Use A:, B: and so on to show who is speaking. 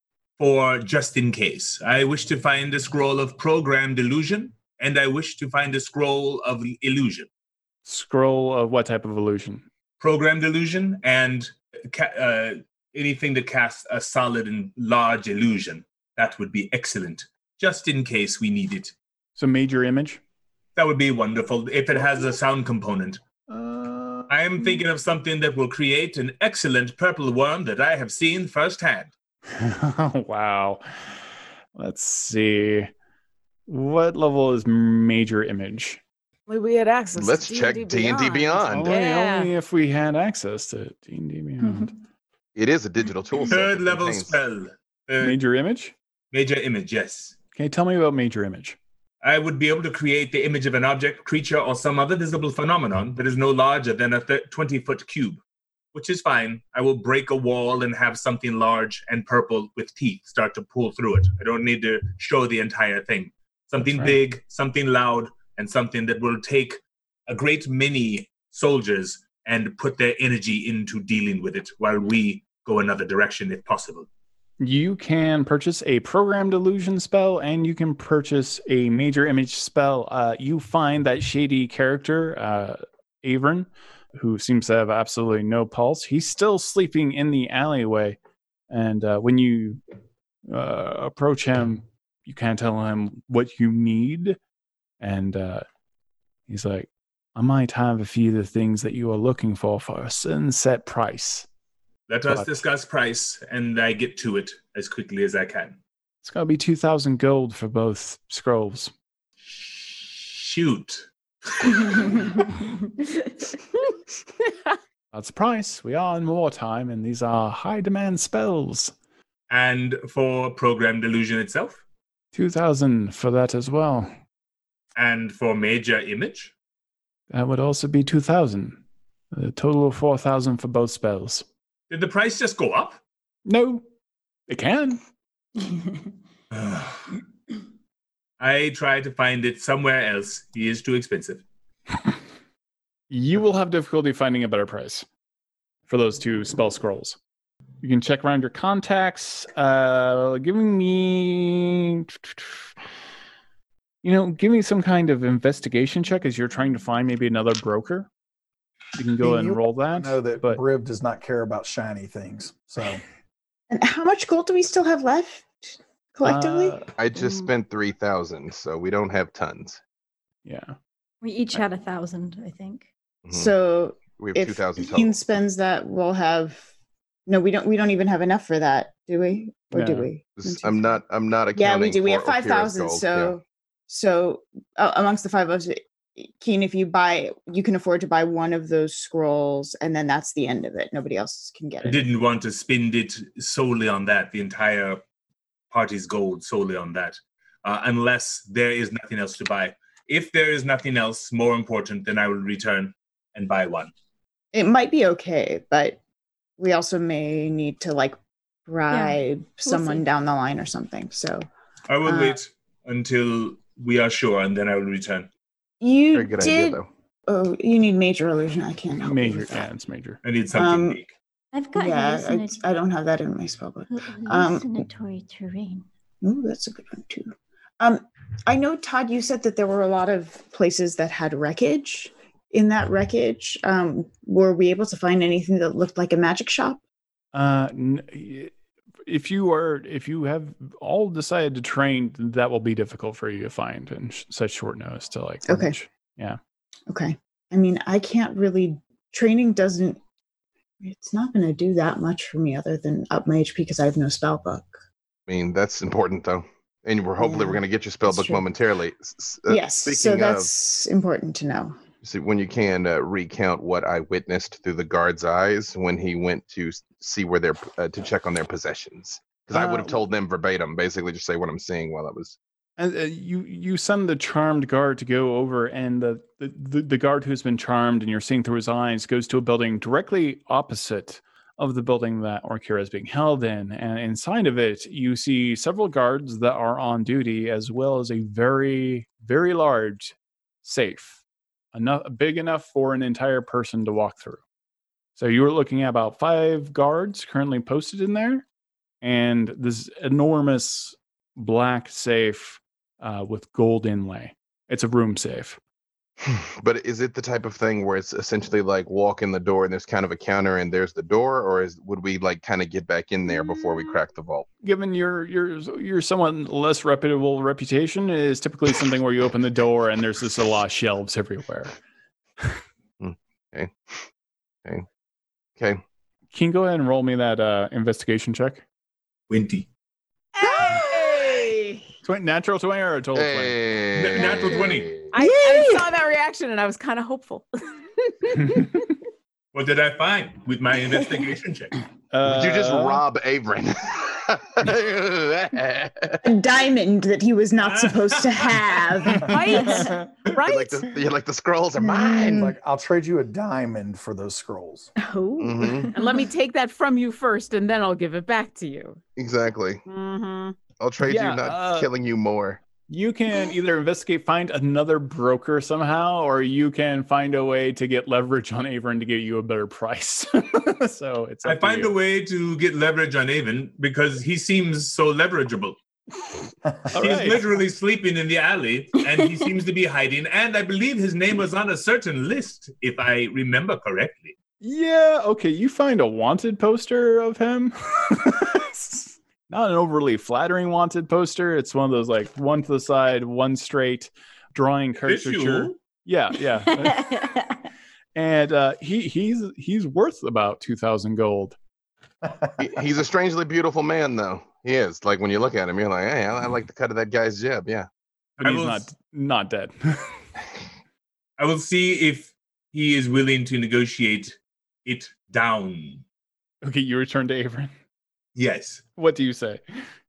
A: for just in case. I wish to find a scroll of programmed illusion, and I wish to find a scroll of illusion.
B: Scroll of what type of illusion?
A: Programmed illusion and ca- uh, anything to cast a solid and large illusion. That would be excellent, just in case we need it.
B: So major image.
A: That would be wonderful if it has a sound component.
B: Uh,
A: I
C: hmm.
A: am thinking of something that will create an excellent purple worm that I have seen firsthand.
B: wow. Let's see. What level is major image?
D: We had access. to
E: Let's check D&D Beyond.
B: Only,
D: Yeah.
B: only if we had access to D&D Beyond.
E: It is a digital tool. set
A: Third
E: that
A: level
E: contains-
A: spell. Uh,
B: Major image?
A: major image, yes.
B: Okay, tell me about major image.
A: I would be able to create the image of an object, creature, or some other visible phenomenon that is no larger than a 20 foot cube, which is fine. I will break a wall and have something large and purple with teeth start to pull through it. I don't need to show the entire thing. Something
B: That's right.
A: big, something loud, and something that will take a great many soldiers and put their energy into dealing with it while we go another direction if possible.
B: You can purchase a programmed illusion spell and you can purchase a major image spell. Uh, you find that shady character, uh, Avern, who seems to have absolutely no pulse. He's still sleeping in the alleyway. And uh, when you uh, approach him, you can tell him what you need. And uh, he's like, I might have a few of the things that you are looking for for a certain set price.
A: Let us
B: Right.
A: discuss price, and I get to it as quickly as I can.
B: It's gonna be two thousand gold for both scrolls.
A: Shoot.
B: That's the price. We are in wartime, and these are high demand spells.
A: And for program delusion itself,
B: Two thousand for that as well.
A: and for major image,
B: That would also be two thousand. A total of four thousand for both spells.
A: did the price just go up?
B: No, it can.
A: I try to find it somewhere else. He is too expensive.
B: You will have difficulty finding a better price for those two spell scrolls. You can check around your contacts. Uh, giving me, you know, give me some kind of investigation check as you're trying to find maybe another broker. You can go
C: You
B: and roll
C: I
B: that.
C: know that
B: but
C: Brib does not care about shiny things. So
F: and how much gold do we still have left collectively?
B: uh,
E: I
F: Mm.
E: just spent 3,000, so we don't have tons.
B: yeah,
G: We each had a thousand, I think.
E: Mhm.
F: so
E: we have
F: if
E: 2,000
F: Ian
E: total.
F: spends that, we'll have. No, we don't. We don't even have enough for that, do we? Or do
B: No.
F: we? One,
E: This-
F: two,
E: I'm
F: three.
E: not, I'm not accounting
F: Yeah, we do. We
E: for
F: have five
E: Ophira's
F: thousand.
E: gold,
F: So, so uh, amongst the five of us, Keen, if you buy, you can afford to buy one of those scrolls, and then that's the end of it. Nobody else can get
A: I
F: it.
A: didn't want to spend it solely on that, the entire party's gold solely on that, uh, unless there is nothing else to buy. If there is nothing else more important, then I will return and buy one.
F: It might be okay, but we also may need to like bribe someone
G: see.
F: down the line or something. So
A: I will
F: Uh,
A: wait until we are sure, and then I will return.
F: you
E: Very good
F: did.
E: idea, though.
F: Oh, you need major illusion. I can't help you
B: major.
F: with
B: Yeah,
F: that.
B: it's major.
A: I need
F: Um,
A: something big.
G: I've got
F: Yeah, I,
G: hallucinatory,
F: I don't have that in my spellbook. um,
G: hallucinatory terrain.
F: Ooh, that's a good one too. Um, I know Todd, you said that there were a lot of places that had wreckage. In
E: Mm-hmm.
F: that wreckage, um, were we able to find anything that looked like a magic shop?
B: Uh, n- y- if you are, if you have all decided to train, that will be difficult for you to find in sh- such short notice to like.
F: Okay.
B: manage.
F: Okay. I mean, I can't really. Training doesn't. It's not going to do that much for me other than up my HP because I have no spell book.
E: I mean, that's important, though. And we're hopefully we're
F: Yeah,
E: going to get your spell
G: that's
E: book
G: true.
E: momentarily. S- s- uh,
F: yes. So
E: speaking of-
F: that's important to know.
E: See, when you can uh, recount what I witnessed through the guard's eyes when he went to s- see where they're uh, to check on their possessions, because I would
F: Oh.
E: have
B: Uh,
E: told them verbatim, basically just say what I'm seeing while I was.
B: And uh, you you send the charmed guard to go over, and the, the the- the guard who's been charmed and you're seeing through his eyes goes to a building directly opposite of the building that Orkira is being held in, and inside of it you see several guards that are on duty, as well as a very very large safe, enough big enough for an entire person to walk through. So you were looking at about five guards currently posted in there, and this enormous black safe uh, with gold inlay. It's a room safe.
E: But is it the type of thing where it's essentially like walk in the door and there's kind of a counter and there's the door, or is would we like kind of get back in there before
B: Mm.
E: we crack the vault?
B: Given your your your somewhat less reputable reputation, it is typically something where you open the door and there's just a lot of shelves everywhere.
E: Hmm. Okay.
B: Can you go ahead and roll me that uh, investigation check?
A: Winty.
F: Hey!
B: Twen- natural twenty or a total twenty?
E: Hey.
A: Natural 20.
D: I, I saw that reaction and I was kind of hopeful.
A: What did I find with my investigation check?
B: Uh,
E: Did you just rob Averin?
F: A diamond that he was not supposed to have.
D: Right? Right?
E: Like the, you're like the scrolls are mine.
F: Mm.
C: Like, I'll trade you a diamond for those scrolls.
F: Oh.
E: Mhm.
D: and let me take that from you first and then I'll give it back to you.
E: Exactly.
D: Mm-hmm.
E: I'll trade
B: Yeah,
E: you not
B: uh,
E: killing you more.
B: You can either investigate, find another broker somehow, or you can find a way to get leverage on Avon to get you a better price. so it's.
A: I
B: up to
A: find
B: you.
A: a way to get leverage on Avon because he seems so leverageable.
B: All
A: He's
B: right.
A: literally sleeping in the alley and he seems to be hiding. And I believe his name was on a certain list, if I remember correctly.
B: Yeah, okay. You find a wanted poster of him. Not an overly flattering wanted poster. It's one of those like one to the side, one straight drawing caricature.
A: Issue?
B: Yeah, yeah. and uh, he he's he's worth about two thousand gold.
E: He- he's a strangely beautiful man, though. He is. Like when you look at him, you're like, hey, I, I like the cut of that guy's jib. Yeah.
B: But
A: I
B: he's
A: will-
B: not not dead.
A: I will see if he is willing to negotiate it down.
B: okay, you return to Avon.
A: Yes.
B: What do you say?